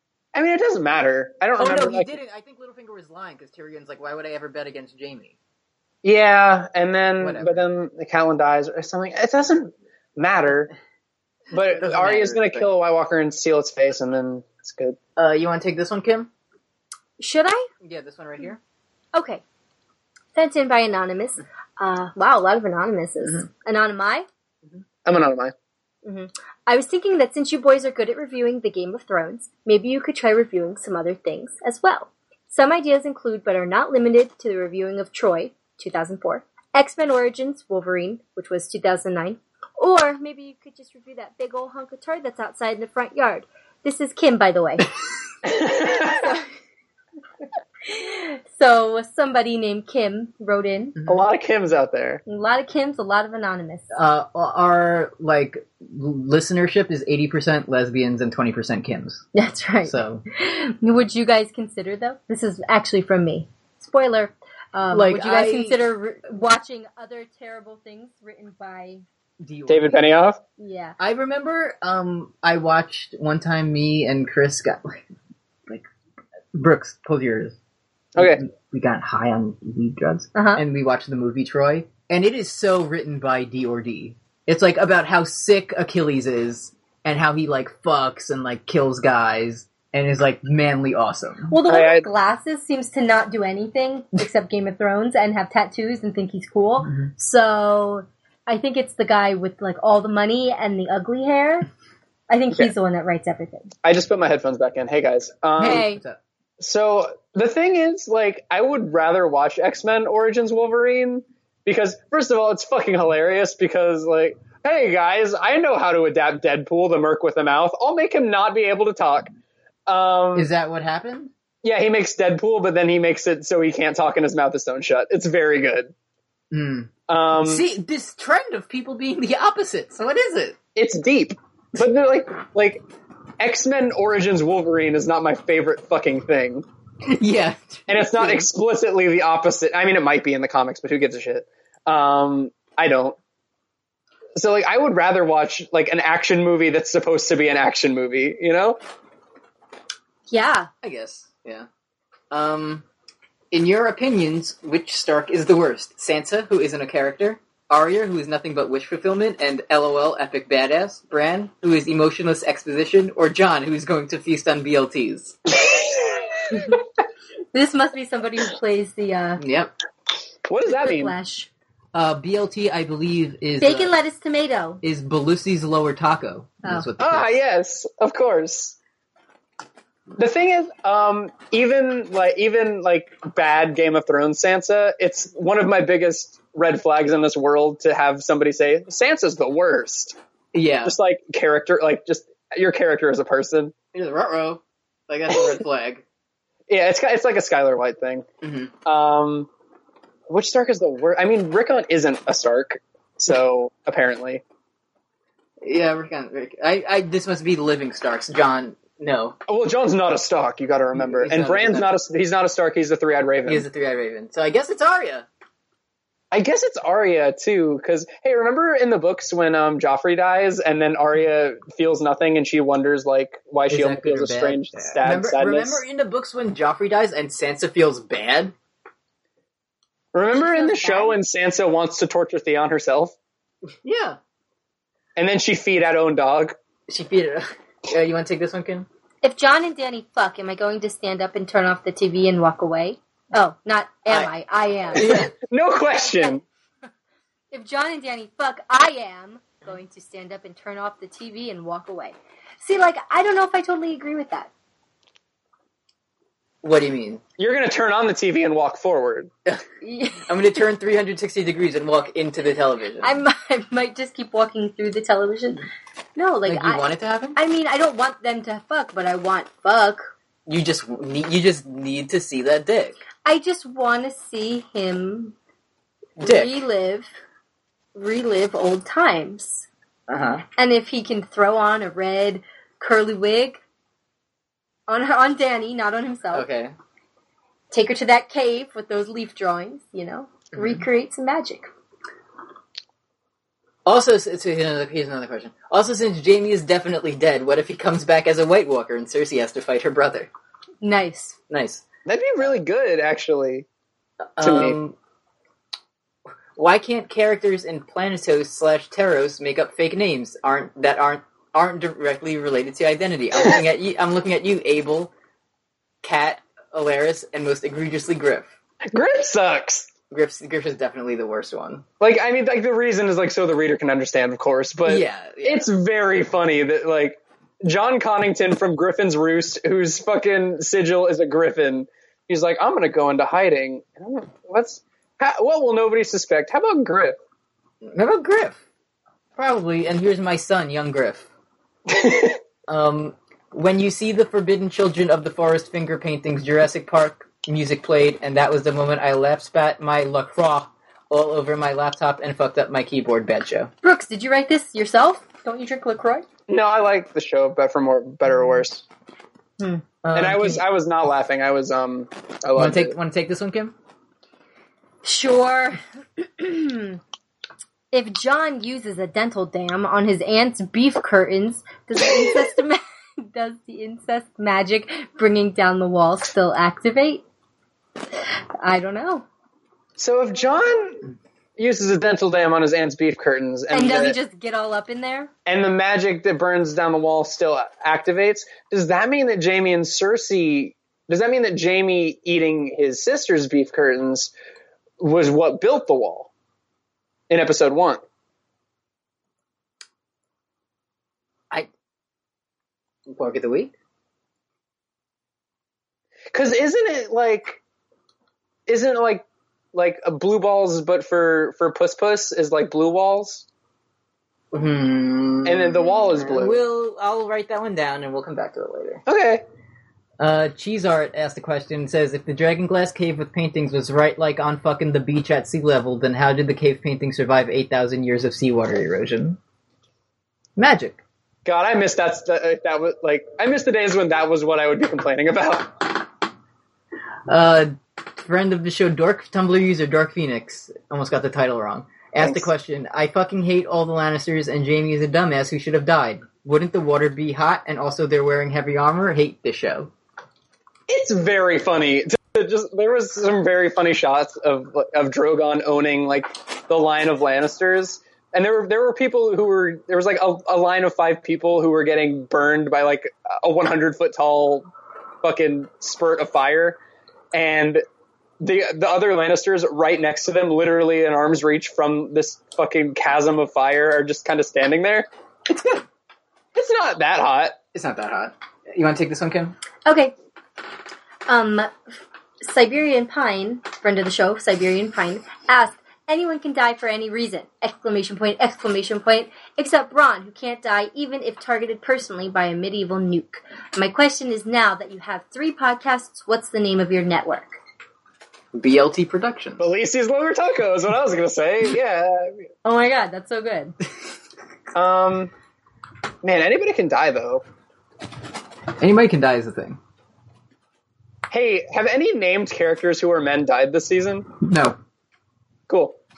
I mean, it doesn't matter. I don't Oh remember. no, he like- didn't. I think Littlefinger was lying because Tyrion's like, "Why would I ever bet against Jamie?" Yeah, and then Whatever. but then the Catelyn dies or something. It doesn't matter. But Doesn't Arya's matter, gonna but- kill White Walker and steal its face, and then it's good. Uh, you want to take this one, Kim? Should I? Yeah, this one right here. Okay. That's in by Anonymous. Uh, wow, a lot of Anonymouses. Anonymi? I'm an Onomai. I was thinking that since you boys are good at reviewing the Game of Thrones, maybe you could try reviewing some other things as well. Some ideas include, but are not limited to, the reviewing of Troy, 2004, X Men Origins Wolverine, which was 2009, or maybe you could just review that big old hunk of turd that's outside in the front yard. This is Kim, by the way. so somebody named Kim wrote in. A lot of Kims out there. A lot of Kims, a lot of anonymous. Uh, our like listenership is eighty percent lesbians and twenty percent Kims. That's right. So Would you guys consider though? This is actually from me. Spoiler. Um, Like, would you guys I- consider re- watching other terrible things written by? do you David Benioff. Yeah. I remember um I watched one time me and Chris got like, like Brooks, pull yours. Okay. We got high on weed drugs Uh huh. and we watched the movie Troy. And it is so written by D or D. It's like about how sick Achilles is and how he like fucks and like kills guys and is like manly awesome. Well, the one I- I- with glasses seems to not do anything except Game of Thrones and have tattoos and think he's cool. So I think it's the guy with like all the money and the ugly hair. I think Okay. he's the one that writes everything. I just put my headphones back in. Hey guys. Um, Hey. What's up? So the thing is, like, I would rather watch X Men Origins Wolverine because, first of all, it's fucking hilarious because, like, hey guys, I know how to adapt Deadpool, the Merc with a mouth. I'll make him not be able to talk. Um, Is that what happened? yeah, he makes Deadpool, but then he makes it so he can't talk and his mouth is sewn shut. It's very good. Hmm. Um, See this trend of people being the opposite. So what is it? it's deep, but they're like, like. X Men Origins Wolverine is not my favorite fucking thing. yeah, and it's not explicitly the opposite. I mean, it might be in the comics, but who gives a shit? Um, I don't. So like, I would rather watch like an action movie that's supposed to be an action movie. You know? Yeah. I guess. Yeah. Um, in your opinions, which Stark is the worst? Sansa, who isn't a character, Arya, who is nothing but wish fulfillment, and LOL, epic badass, Bran, who is emotionless exposition, or John, who is going to feast on BLTs? This must be somebody who plays the uh, Yep. What does that mean? Whiplash. Uh, BLT, I believe, is uh, Bacon, lettuce, tomato. is Belusi's lower taco. That's Oh. what the Ah, kids- yes, of course. The thing is, um, even like even like bad Game of Thrones Sansa, it's one of my biggest red flags in this world to have somebody say Sansa's the worst. yeah. Just like character, like just your character as a person. Here's Ruh-roh. I got the red flag. Yeah, it's ki- it's like a Skylar White thing. Mhm. Um, which Stark is the worst? I mean, Rickon isn't a Stark, so apparently. Yeah, Rick, on- Rick. I, I, this must be living Starks. John, no. Oh, Well, John's not a Stark. You got to remember. He's and not- Bran's he's not- not a he's not a Stark. He's a three eyed Raven. He is a three-eyed raven. So I guess it's Arya. I guess it's Arya too, because hey, remember in the books when um Joffrey dies and then Arya feels nothing and she wonders like why Is she that only good feels or a bad? strange Yeah. sad remember, sadness. Remember in the books when Joffrey dies and Sansa feels bad? Remember in the Feels show bad? when Sansa wants to torture Theon herself Yeah. and then she feed at own dog. She beat it. Uh, you want to take this one, Kim? If John and Danny fuck, am I going to stand up and turn off the TV and walk away? Oh, not am I. I, am. No question. if John and Danny fuck, I am going to stand up and turn off the TV and walk away. See, like, I don't know if I totally agree with that. What do you mean? You're gonna turn on the TV and walk forward. I'm going to turn 360 degrees and walk into the television. I might, I might just keep walking through the television. No, like, like, you I, want it to happen? I mean, I don't want them to fuck, but I want fuck. you just need, you just need to see that dick. I just want to see him Dick. relive, relive old times. Uh huh. And if he can throw on a red curly wig on on Danny, not on himself, Okay. take her to that cave with those leaf drawings, you know, recreate some magic. Also, so here's another, here's another question. Also, since Jamie is definitely dead, what if he comes back as a White Walker and Cersei has to fight her brother? Nice. Nice. That'd be really good, actually. to me. um, Why can't characters in Planetos slash Teros make up fake names aren't that aren't aren't directly related to identity. I'm looking at you. I'm looking at you, Abel, Cat, Alaris, and most egregiously Griff. Grip sucks. Griff's Griff is definitely the worst one. Like, I mean, like the reason is like so the reader can understand, of course, but yeah, yeah. it's very funny that like John Connington from Griffin's Roost, whose fucking sigil is a griffin, he's like, I'm gonna go into hiding. And I'm gonna, what's how, what will nobody suspect? How about Griff? Remember Griff? Probably. And here's my son, young Griff. um, when you see the forbidden children of the forest finger paintings, Jurassic Park music played, and that was the moment I lap spat my lacroix all over my laptop and fucked up my keyboard bad show. Brooks, did you write this yourself? Don't you drink LaCroix? No, I like the show, but for more better or worse. Um, And I was I was not laughing. I was um I want loved to take it. want to take this one, Kim? Sure. if John uses a dental dam on his aunt's beef curtains, does the incest ma- does the incest magic bringing down the wall still activate? I don't know. So if John uses a dental dam on his aunt's beef curtains and, And does the, he just get all up in there? and the magic that burns down the wall still activates, does that mean that Jamie and Cersei does that mean that Jamie eating his sister's beef curtains was what built the wall in episode one? I Park of the Week. Because isn't it like, isn't it like, like a blue balls, but for for puss puss is like blue walls, Hmm. and then the wall is blue. We'll I'll write that one down and we'll come back to it later. okay, Uh, Cheese Art asked the question and says, if the Dragon Glass Cave with paintings was right like on fucking the beach at sea level, then how did the cave painting survive 8,000 years of seawater erosion? Magic. God, I miss that. That, that was like I miss the days when that was what I would be complaining about. Uh, friend of the show, Dork Tumblr user Dork Phoenix, almost got the title wrong, asked the Thanks. question, I fucking hate all the Lannisters and Jamie is a dumbass who should have died. Wouldn't the water be hot and also they're wearing heavy armor? Hate the show. It's very funny. It Just there was some very funny shots of of Drogon owning like the line of Lannisters. And there were there were people who were there was like a, a line of five people who were getting burned by like a 100 foot tall fucking spurt of fire, and the the other Lannisters right next to them, literally in arm's reach from this fucking chasm of fire, are just kind of standing there. It's good. It's not that hot. It's not that hot. You want to take this one, Kim? Okay. Um, Siberian Pine, friend of the show, Siberian Pine, asked, anyone can die for any reason, exclamation point, exclamation point, except Ron, who can't die even if targeted personally by a medieval nuke. My question is now that you have three podcasts, what's the name of your network? BLT Productions. Belisi's Lover Taco is what I was gonna say. Yeah. Oh my god, that's so good. Um, man, anybody can die though. Anybody can die is the thing. Hey, have any named characters who are men died this season? No. Cool.